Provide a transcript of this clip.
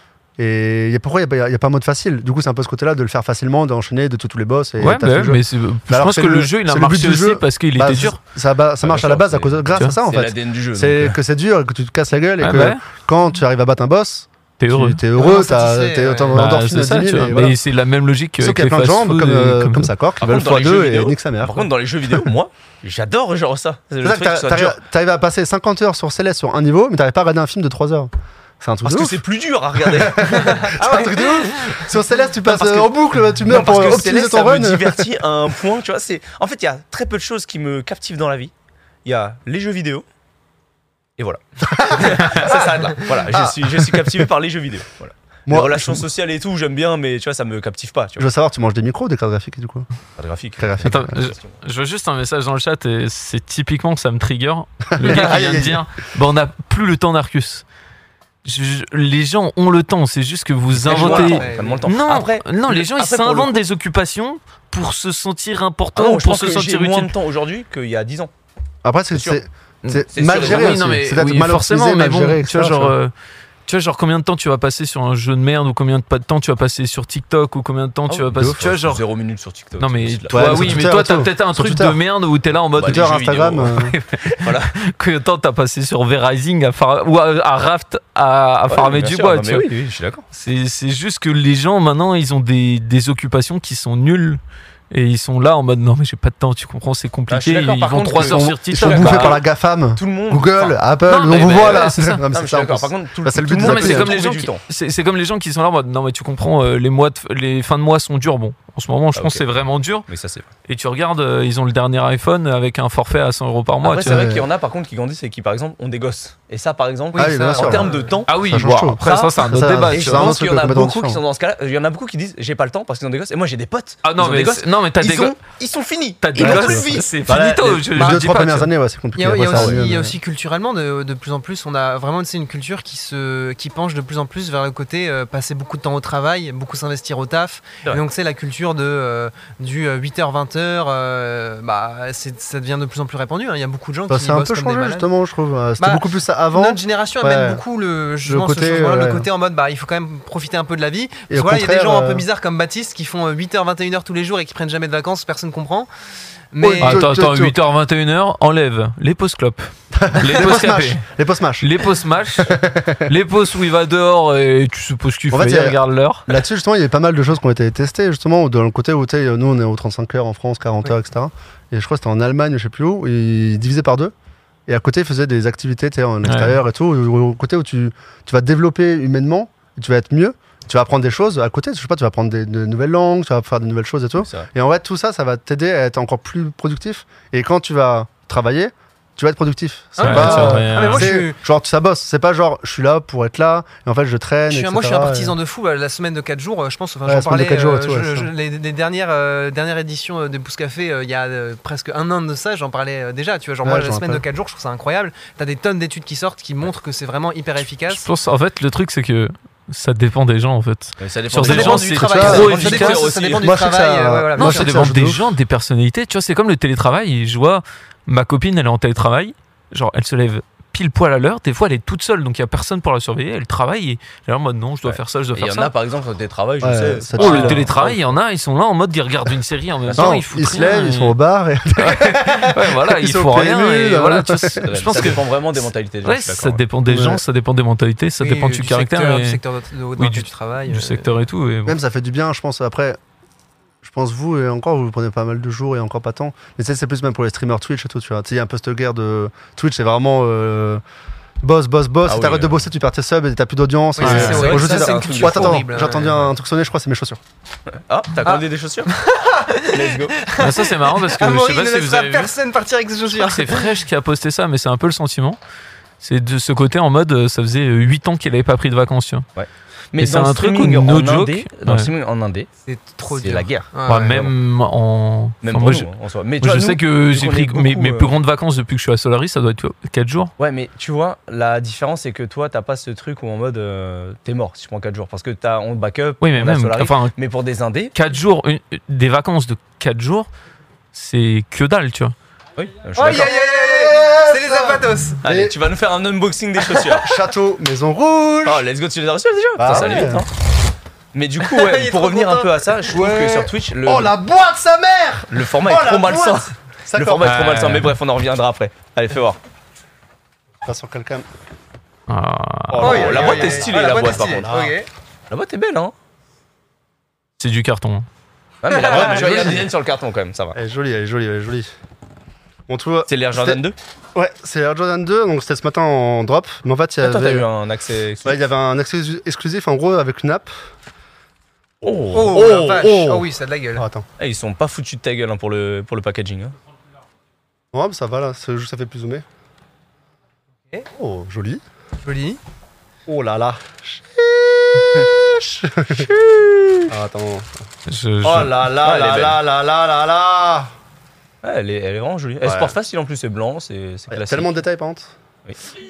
Et il y a, pourquoi il n'y a, pas un mode facile Du coup, c'est un peu ce côté-là de le faire facilement, d'enchaîner de tous tous les boss. Et Ouais, t'as fait bah ouais, le jeu. mais c'est- je alors pense c'est que le, le- jeu il c'est a le but marché du aussi jeu. parce qu'il Bah, était c'est- dur. Ça, ba- ça Ouais, marche à la d'accord, base Bah, à c'est- cause de, grâce tu à ça en C'est fait. l'ADN du jeu. C'est donc, euh, que c'est dur, et que tu te casses la gueule et Ah que bah, quand tu arrives à battre un boss, t'es heureux. Ah tu es heureux, Ouais, t'as- satisfait, t'es ouais. autant Bah, d'endorphines c'est à ça, 10 tu 000. vois. et voilà. Mais c'est la même logique Sauf avec qu'il y a les plein de fast gens food comme, et euh, comme comme ça. ça, Cork, qui Par veulent contre, dans les jeux x2 et vidéo- nique sa mère. Par contre, dans les jeux vidéo, moi, j'adore genre ça. C'est le C'est ça truc, que ça t'a- t'arrives dure. t'arrives à passer 50 heures sur Céleste sur un niveau, mais t'arrives pas à regarder un film de 3 heures. C'est un truc Parce de que ouf. c'est plus dur à regarder. C'est un truc de ouf. Sur Céleste, tu passes parce que- euh, en boucle, bah, tu Non, meurs parce pour que optimiser Céleste, ton ça run. me divertit à un point, tu vois. C'est en fait, il y a très peu de choses qui me captivent dans la vie. Il y a les jeux vidéo. Et voilà. ça s'arrête là. Voilà, je, Ah. suis, je suis captivé par les jeux vidéo. Voilà. Moi, les relations sociales et tout, j'aime bien, mais tu vois, ça me captive pas. Tu Je vois. veux savoir, tu manges des micros ou des cartes graphiques du coup Pas de graphique. Cartes graphiques. Attends, je- Je vois juste un message dans le chat et c'est typiquement ça me trigger. Le gars qui vient de dire bah, on n'a plus le temps d'Arcus. Je- je- les gens ont le temps, c'est juste que vous Fais-moi le inventez. temps, fais-moi le temps. Non, Après, non, les gens ils après, pour le s'inventent des occupations pour se sentir Ah important, non, je pour pense se que j'ai sentir moins utile. de temps aujourd'hui qu'il y a 10 ans. Après, c'est- C'est sûr. Mm, c'est c'est C'est mal sûr, Bah, géré. oui, aussi. non, mais- C'est peut-être mal forcément, optimisé, mais mal bon, géré. tu vois, etc., genre, euh, tu vois, genre combien de temps tu vas passer sur un jeu de merde ou combien de pas de temps tu vas passer sur TikTok ou combien de temps Ah tu vas passer, tu vois, genre. 0 minutes sur TikTok. Non mais c'est toi de la- Ouais, mais oui sur mais Twitter toi et t'as tout. peut-être un Sur truc Twitter. de merde où t'es là en mode Bah, Twitter, les jeux Instagram. vidéo. euh, combien de temps t'as passé sur Verizing à Far- ou à, à Raft à, à Ouais, farmer bien du sûr, bois non, tu mais vois. Oui, oui, je suis d'accord. C'est c'est juste que les gens maintenant ils ont des, des occupations qui sont nulles et ils sont là en mode non mais j'ai pas de temps tu comprends c'est Ah, je suis compliqué d'accord, ils par vont contre, 3 que- heures sur Ils TikTok sont Bah, bouffés bah, par la GAFAM, Tout le monde. Google, Enfin, Apple, mais- on vous mais voit ouais, là. c'est ça. Non, mais non, c'est mais je suis ça, en d'accord. plus. Par contre, tout Bah, c'est le tout but monde de la essaie c'est de comme les trouver gens du qui- temps. c'est c'est comme les gens qui sont là en mode non mais tu comprends euh, les mois de- les fins de mois sont durs bon en ce moment je Ah, pense ok. que c'est vraiment dur Mais ça, c'est et tu regardes euh, ils ont le dernier iPhone avec un forfait à 100 euros par mois Après, tu c'est vois. vrai qu'il y en a par contre qui grandissent et qui, par exemple, ont des gosses. Et ça, par exemple, Oui, Ah oui, bien en sûr. termes de temps. ah oui Ça change bon, tout. après ça c'est un autre Ça, débat Ah, et tu je c'est vois. un pense qu'il autre y en truc a complètement beaucoup qui différent. sont dans ce cas-là. Il y en a beaucoup qui disent j'ai pas le temps parce qu'ils ont des gosses. Et moi j'ai des potes. ah ils non ont mais des gosses. c'est- non mais t'as Ils des sont, gosses ils sont finis. T'as des ils ont gosses, plus de vie. c'est Bah, là, finito. les- je- Les je deux, dis trois pas, tu premières vois. années, ouais, c'est Il y compliqué. a, il y a Après, ça aussi, revient, il y a mais- aussi culturellement de, de plus en plus, on a vraiment c'est une culture qui se qui penche de plus en plus vers le côté euh, passer beaucoup de temps au travail, beaucoup s'investir au taf. C'est vrai. Et donc c'est la culture de euh, du 8h 20h bah c'est- ça devient de plus en plus répandu, hein. il y a beaucoup de gens Bah, qui C'est un bossent peu comme des changé, malades. justement, je trouve. Euh, C'était Bah, beaucoup plus ça avant. Notre génération Ouais. amène beaucoup le, justement, ce côté, changement-là, ouais. le côté en mode bah il faut quand même profiter un peu de la vie. Et Parce au que voilà, il y a des contraire, gens un euh, peu bizarres comme Baptiste qui font euh, 8h 21h tous les jours et qui prennent jamais de vacances, personne comprend. Ouais, Mais Ah, Attends, Tio, attends, tio, 8h, 21h, enlève les pauses clopes, les Les pauses post match café, Les post match les pauses match, les pauses où il va dehors et tu supposes qu'il En fait, fait, il il y a- regarde l'heure. Là-dessus, justement, il y avait pas mal de choses qui ont été testées, justement, dans le côté où, tu sais, nous, on est aux 35 heures en France, 40 heures, etc. Et je crois que c'était en Allemagne, je sais plus où, ils divisaient par deux. Et à côté, ils faisaient des activités, tu sais, en extérieur et tout, au au côté où tu, tu vas te développer humainement, tu vas être mieux, tu vas apprendre des choses à côté, je sais pas, tu vas apprendre des, de nouvelles langues, tu vas faire de nouvelles choses et tout. C'est vrai. Et en vrai, tout ça, ça va t'aider à être encore plus productif. Et quand tu vas travailler, tu vas être productif. C'est Ah, pas- tu vas travailler, Ah, mais moi, c'est- je suis- Genre, ça bosse. C'est pas genre, je suis là pour être là, et en fait, je traîne. Je suis un- moi, je suis un etc., partisan de fou. euh, La semaine de 4 jours, euh, je pense. Enfin, Ouais, j'en la semaine de parlais. quatre jours et euh, tout, ouais, je- c'est je- ça. les, les dernières, euh, dernières éditions euh, de Pouce Café, euh, il y a euh, presque un an de ça, j'en parlais euh, déjà. Tu vois, genre, Ouais, moi, je la me semaine de rappelle. 4 jours, je trouve ça incroyable. T'as des tonnes d'études qui sortent qui montrent que c'est vraiment hyper Je efficace. pense, en fait, le truc, c'est que ça dépend des gens, en fait. Mais Ça Sur des des gens, gens, du c'est travail, trop ça dépend du efficace. secteur, aussi. Ça dépend du Moi, je sais que ça- travail. euh, ouais, Ah, voilà, moi, Non, bien je trouve ça sûr. dépend ça des de ouf. gens, des personnalités. Tu vois, c'est comme le télétravail. Je vois ma copine, elle est en télétravail. Genre, elle se lève pile poil à l'heure. Des fois, elle est toute seule, donc il n'y a personne pour la surveiller. Elle travaille. Et elle est là en mode non, je dois Ouais. faire ça, je dois Il y faire en a ça. par exemple sur des travaux, je Ouais, sais. ça Oh, chill. le télétravail, il y en a, ils sont là en mode ils regardent une série en même temps, Non, ils ils foutent se rien, lèvent, et- ils sont au bar. Et... Ouais, voilà, ils ils sont font au rien. PMU, et là, voilà, voilà. tu vois, c'est- je pense ça que dépend vraiment des mentalités. des gens, ouais, je suis ça d'accord, dépend des Ouais. gens, ça dépend des mentalités, ça Oui, dépend du, caractère, secteur, du mais- secteur de- de- dans Oui, lequel du- tu travailles. euh, du secteur et tout. et bon. Même ça fait du bien, je pense. Après, je pense vous et encore, vous prenez pas mal de jours et encore pas tant. Mais tu sais, c'est plus même pour les streamers Twitch et tout. Tu vois, Tu sais, il y a un peu cette guerre de Twitch, c'est vraiment euh, boss, boss, boss. Ah si oui, t'arrêtes euh. de bosser, tu perds tes subs et t'as plus d'audience. Oui, Et- ça, Ouais, c'est ouais, horrible. Aujourd'hui, t'as- Ça, c'est une Ouais, culture attends, attends, horrible, j'ai entendu ouais. un truc sonner, je crois, c'est mes chaussures. là. Ah, t'as commandé des chaussures Let's go. Ah, ça c'est marrant parce que je Amaury sais ne pas si vous laissera avez vu. personne partir avec ses Je crois chaussures. que c'est Fresh qui a posté ça, mais c'est un peu le sentiment. C'est de ce côté en mode, euh, ça faisait 8 ans qu'il n'avait pas pris de vacances. tu vois. Mais Et c'est dans le un truc où, streaming no en joke, indé, dans le ouais. streaming en indé, C'est trop c'est dur. la guerre. Ouais, Bah, ouais. même en. Même enfin, pour moi, nous, je, hein, en soi. Mais tu moi, vois, je nous, sais que vu j'ai qu'on pris est beaucoup, mes, mes euh, plus grandes vacances depuis que je suis à Solaris, ça doit être 4 jours. Ouais, mais tu vois, la différence, c'est que toi, t'as pas ce truc où en mode euh, t'es mort si tu prends 4 jours. Parce que t'as on backup, Oui, mais on a même. Bah, Solaris. Enfin, mais pour des indés, 4 jours, une- des vacances de 4 jours, c'est que dalle, tu vois. oui, euh, je suis Oh, d'accord. yeah, yeah, yeah, yeah. C'est les Zapatos. Allez, tu vas nous faire un unboxing des chaussures. Château, maison rouge. oh, let's go, tu les as reçues déjà Ah Ça, ça allait ouais. vite, hein. Mais du coup, Il ouais, est pour trop revenir un content. peu à ça, je trouve Ouais. que sur Twitch, le, Oh la boîte, sa mère le format oh, est trop la malsain. boîte. Le D'accord. format est trop Ouais. malsain, mais bref, on en reviendra après. Allez, fais voir. Pas sur quelqu'un. Ah, Oh, yeah, la yeah, boîte yeah, est yeah. stylée, Ah, la boîte, est par stylée. contre. Ok. La boîte est belle, hein c'est du carton. hein. Ouais, mais la boîte, Ouais, tu vois, il y a un joli. design sur le carton quand même, ça va. Elle est jolie, elle est jolie, elle est jolie. On trouve. C'est l'Air Jordan 2 Ouais, c'est Air Jordan 2, donc c'était ce matin en drop. Mais en fait, il y Ah, Toi, t'as avait. eu un accès. exclusif. Ouais, il y avait un accès exclusif en gros avec une app. Oh, Oh, la vache. oh. Oh oui, ça a de la gueule. Oh, attends. Eh, ils sont pas foutus de ta gueule hein, pour, le, pour le packaging. hein. Ouais, mais ça va là, ça ça fait plus zoomer. Ok. Oh, joli. Joli. Oh là là. Chiche. Ah, attends. Je- je- Oh là là Ah, elle est là belle. là là là là là. Ouais, elle, est, elle est vraiment jolie. Elle se Ouais. porte facile en plus, c'est blanc, c'est c'est Il y a classique. Tellement de détails par contre. Oui.